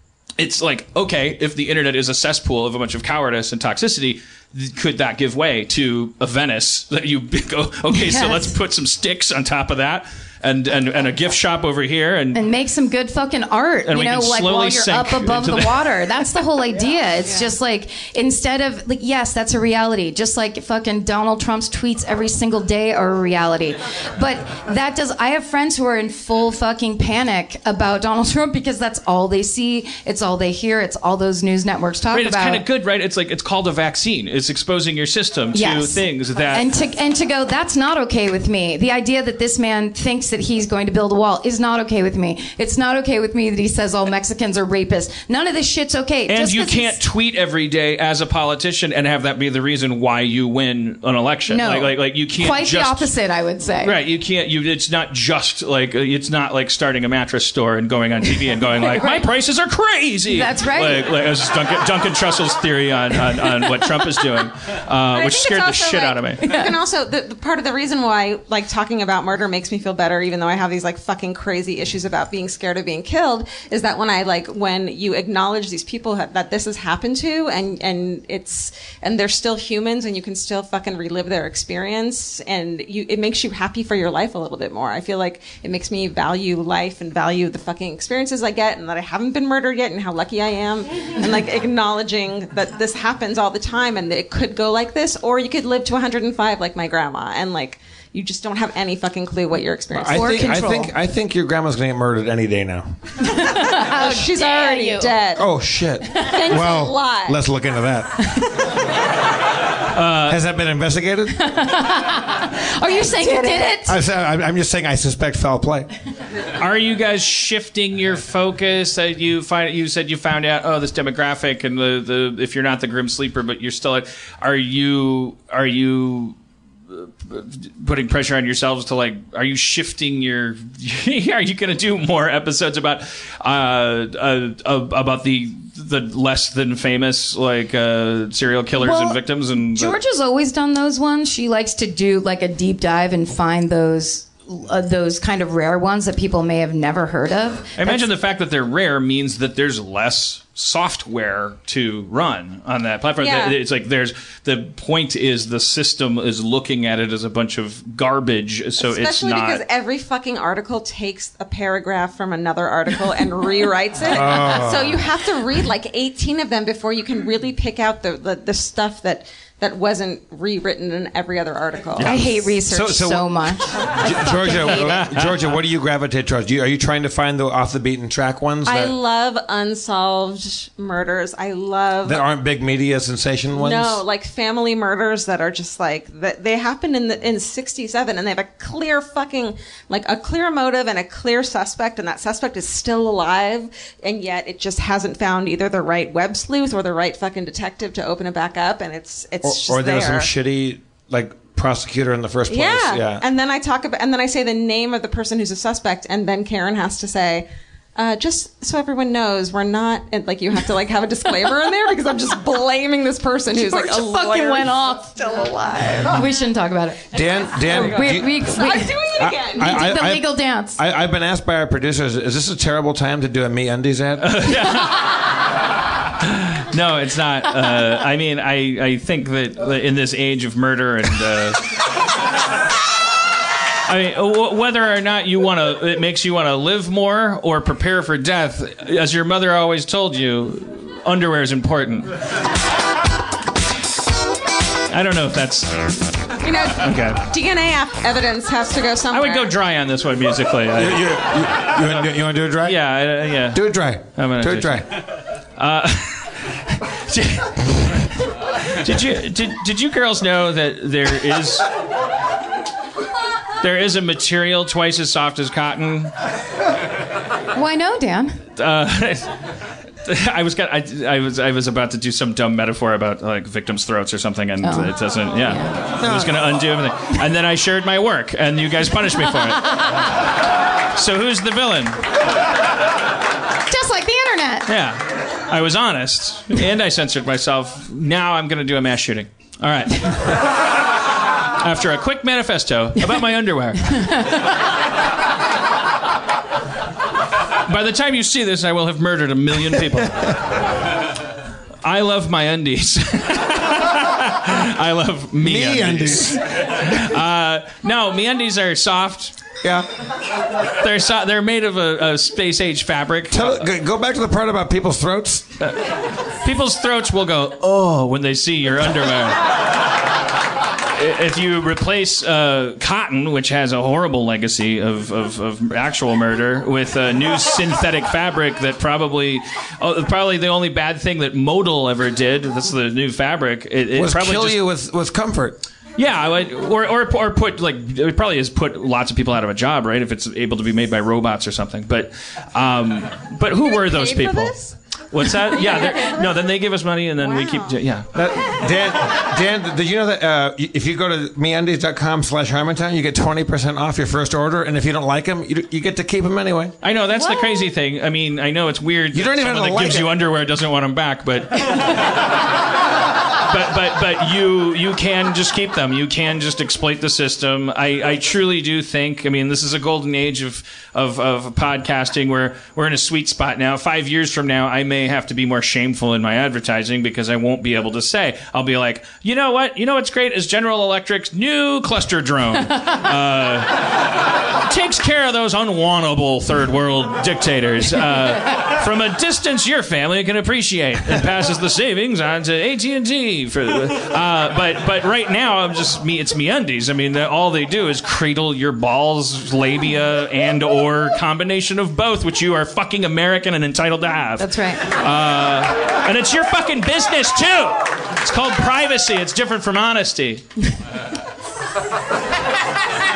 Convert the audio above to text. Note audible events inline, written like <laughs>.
it's like okay if the internet is a cesspool of a bunch of cowardice and toxicity could that give way to a venice that you <laughs> go okay so let's put some sticks on top of that and and, and a gift shop over here and and make some good fucking art, And you know, like while you're up above the the- water. That's the whole <laughs> idea. It's just like instead of like yes, that's a reality. Just like fucking Donald Trump's tweets every single day are a reality. But that does I have friends who are in full fucking panic about Donald <laughs> Trump because that's all they see, it's all they hear, it's all those news networks talk Right, it's about. kind of good, right? It's like it's called a vaccine. It's exposing your system to Yes. things that and to and to go that's not okay with me the idea that this man thinks that he's going to build a wall is not okay with me it's not okay with me that he says all mexicans are rapists none of this shit's okay and Just you 'cause he's- can't tweet every day as a politician and have that be the reason why you win an election. no like, like, like you can't quite just the opposite i would say Right, you can't. You. It's not just like uh, it's not like starting a mattress store and going on TV and going like <laughs> my prices are crazy. That's right. Like, like as Duncan, Duncan Trussell's theory on, on, on what Trump is doing, uh, which scared the shit like- out of me. And also, the, the part of the reason why like talking about murder makes me feel better, even though I have these like fucking crazy issues about being scared of being killed, is that when I like when you acknowledge these people ha- that this has happened to, and and it's and they're still humans, and you can still fucking relive their experience, and you it makes you happy for your life a little bit more. I feel like it makes me value life and value the fucking experiences I get, and that I haven't been murdered yet, and how lucky I am, and like acknowledging that this happens all the time, and it could go like this, or you could live to 105 like my grandma, and like you just don't have any fucking clue what you're experiencing. I think, I think I think your grandma's gonna get murdered any day now. <laughs> Oh, she's already dead. Oh shit! Thanks well, a lot. let's look into that. <laughs> Has that been investigated? <laughs> Are you saying you did it? I said, I'm I'm just saying I suspect foul play. Are you guys shifting your focus? That you find you said you found out oh this demographic and the, the if you're not the grim sleeper but you're still are you are you uh, putting pressure on yourselves to like are you shifting your <laughs> are you going to do more episodes about uh, uh, uh about the the less than famous like uh serial killers Well, and victims and George has always done those ones. She likes to do like a deep dive and find those uh, those kind of rare ones that people may have never heard of. I imagine the fact that they're rare means that there's less software to run on that platform. Yeah. It's like there's the point is the system is looking at it as a bunch of garbage, so it's Especially not. because every fucking article takes a paragraph from another article and <laughs> rewrites it. Oh. So you have to read like 18 of them before you can really pick out the, the, the stuff that, that wasn't rewritten in every other article. I hate research so, much. Georgia, <laughs> Georgia, what do you gravitate towards? You, are you trying to find the off the beaten track ones I love unsolved murders. I love that aren't big media sensation ones? No, like family murders that are just like that. They happened in the in '67, and they have a clear fucking like a clear motive and a clear suspect, and that suspect is still alive, and yet it just hasn't found either the right web sleuth or the right fucking detective to open it back up, and it's it's Or, just or there was some shitty like prosecutor in the first place. yeah. yeah. and then I talk about, and then I say the name of the person who's a suspect, and then Karen has to say. Uh, just so everyone knows, we're not and, like you have to like have a disclaimer in there because I'm just blaming this person who's like a George fucking lawyer went off. still alive. we shouldn't talk about it. Dan, Dan, we, do you- we, we, I'm doing it again. I- we did the I- legal dance. I, I've been asked by our producers, is this a terrible time to do a Me Undies ad? <laughs> <laughs> no, it's not. Uh, I mean, I, I think that in this age of murder and. Uh, I mean, whether or not you want to, it makes you want to live more or prepare for death. As your mother always told you, underwear is important. I don't know if that's. You know, Okay. DNA evidence has to go somewhere. I would go dry on this one musically. I- You, you, you, want, you want to do it dry? yeah, I- yeah. Do it dry. I'm gonna do it dry. Uh, <laughs> <laughs> did you did, did you girls know that there is there is a material twice as soft as cotton? Why no, Dan? Uh, <laughs> I was got, I, I was I was about to do some dumb metaphor about like victims' throats or something, and Oh. it doesn't. Yeah, I was going to undo everything, and then I shared my work, and you guys punished me for it. <laughs> So who's the villain? Just like the internet. Yeah, I was honest, and I censored myself. Now I'm going to do a mass shooting. All right. After a quick manifesto about my underwear. By the time you see this, I will have murdered a million people. I love my undies. <laughs> I love me, Me undies. uh, no, me undies are soft. Yeah. They're so- they're made of a, a space age fabric. Tell, go- back to the part about people's throats. People's throats will go, oh, when they see your underwear. If you replace uh, cotton, which has a horrible legacy of, of, of actual murder, with a new synthetic fabric that probably, oh, probably the only bad thing that Modal ever did, that's the new fabric, it, it was probably kill just, you with, with comfort. Yeah, I or, or or put like it probably has put lots of people out of a job, right? If it's able to be made by robots or something. But um, but who were those people? What's that? Yeah, no. Then they give us money, and then we keep. Yeah, That, Dan, Dan, did you know that uh, if you go to meundies.com slash Harmontown, you get 20% off your first order, and if you don't like them, you, you get to keep them anyway. I know that's the crazy thing. I mean, I know it's weird. You don't that even someone have to that gives like you underwear doesn't want them back, but <laughs> but but but you you can just keep them. You can just exploit the system. I, I truly do think. I mean, this is a golden age of, of of podcasting where we're in a sweet spot now. Five years from now, I may have to be more shameful in my advertising because I won't be able to say. I'll be like, you know what? You know what's great is General Electric's new cluster drone. Uh, takes care of those unwantable third world dictators. Uh, from a distance, your family can appreciate and passes the savings on to AT and T. For uh, but but right now, I'm just me. It's me undies. I mean, all they do is cradle your balls, labia, and or combination of both, which you are fucking American and entitled to have. That's right. Uh, and it's your fucking business too. It's called privacy. It's different from honesty. <laughs>